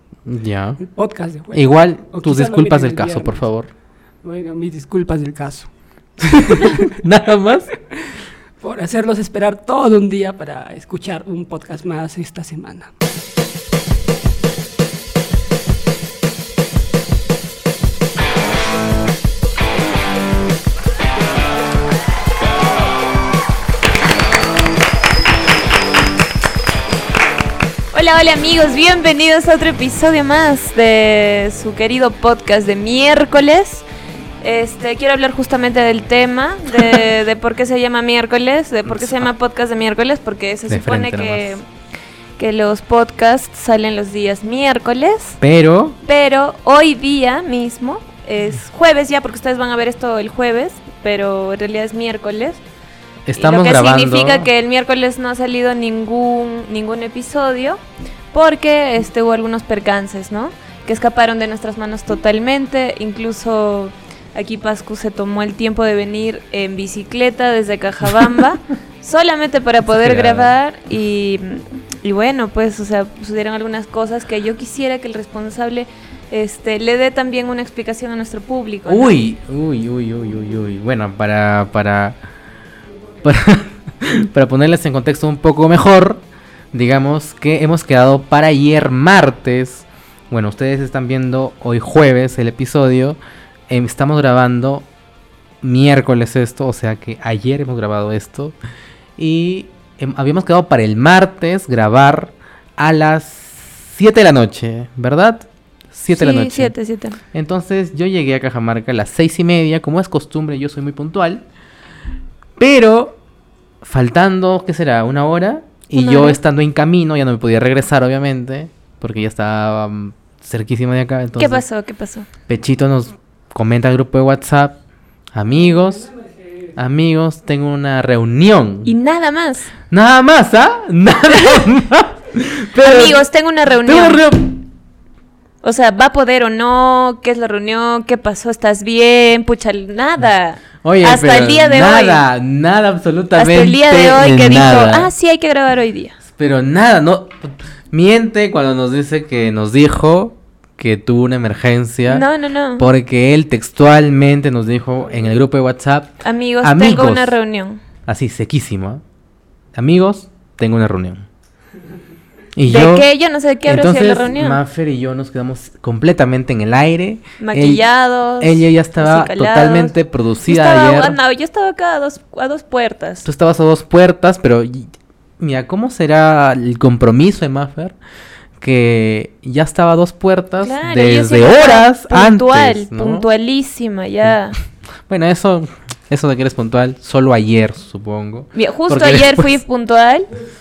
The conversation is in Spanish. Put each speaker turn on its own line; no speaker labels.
Ya.
El podcast de jueves.
Igual,
O
tus
quizás lo
disculpas
miren
del
el
caso, por
viernes.
favor.
Bueno, mis disculpas del caso.
Nada más.
Por hacerlos esperar todo un día para escuchar un podcast más esta semana.
Hola, hola amigos, bienvenidos a otro episodio más de su querido podcast de miércoles. Este, quiero hablar justamente del tema, de, de por qué se llama miércoles, de por qué se llama podcast de miércoles, porque se
De
supone
frente
que,
nomás.
que los podcasts salen los días miércoles,
Pero,
pero hoy día mismo es jueves ya, porque ustedes van a ver esto el jueves, pero en realidad es miércoles. Y
estamos
lo que
grabando.
significa que el miércoles no ha salido ningún ningún episodio porque este hubo algunos percances, ¿no? Que escaparon de nuestras manos totalmente, incluso aquí Pascu se tomó el tiempo de venir en bicicleta desde Cajabamba solamente para poder
Exagerado.
grabar y y bueno, pues o sea, sucedieron algunas cosas que yo quisiera que el responsable este le dé también una explicación a nuestro público. ¿no?
Uy, uy, uy, uy, uy, uy. Bueno, para, para, para, para ponerles en contexto un poco mejor, digamos que hemos quedado para ayer martes. Bueno, ustedes están viendo hoy jueves el episodio. Em, estamos grabando miércoles esto, o sea que ayer hemos grabado esto. Y em, habíamos quedado para el martes grabar a las 7 de la noche, ¿verdad? 7 de la
Sí,
noche.
siete, siete.
Entonces yo llegué a Cajamarca a las seis y media, como es costumbre, yo soy muy puntual. Pero faltando, ¿qué será? Una hora. Y
Una
yo
hora.
estando en camino, ya no me podía regresar, obviamente, porque ya estaba mm, cerquísima de acá. Entonces,
¿Qué pasó? ¿Qué pasó?
Pechito nos comenta al grupo de WhatsApp, amigos, amigos, tengo una reunión.
Y nada más.
Nada más, ¿ah? Nada más. Pero-
Amigos, tengo una
tengo
reunión.
una reunión.
O sea, ¿va a poder o no? ¿Qué es la reunión? ¿Qué pasó? ¿Estás bien? Pucha, nada.
Oye,
Hasta
pero
el día de hoy.
nada, nada, absolutamente.
Hasta el día de hoy que
nada.
dijo, ah, sí, hay que grabar hoy día.
Pero nada, no. Miente cuando nos dice que nos dijo que tuvo una emergencia.
No, no, no.
Porque él textualmente nos dijo en el grupo de WhatsApp,
Amigos,
Amigos.
tengo una reunión.
así sequísimo, ¿ah? amigos, tengo una reunión. Y
¿De
yo,
qué? Yo no sé de qué habrá sido
entonces,
la reunión.
Maffer y yo nos quedamos completamente en el aire. Él-
Maquillados.
Ella ya estaba
acicalados.
totalmente
Yo
producida
estaba,
ayer.
ah, no, yo estaba acá a dos, a dos puertas.
Tú estabas a dos puertas, pero y- mira, ¿cómo será el compromiso de Maffer? Que ya estaba a dos puertas
Claro, yo
desde
siempre estaba
horas
puntual,
antes. ¿no?
puntualísima ya.
Bueno, eso, eso de que eres puntual, solo ayer, supongo.
Bien, Justo
Porque
ayer
después-
fui puntual.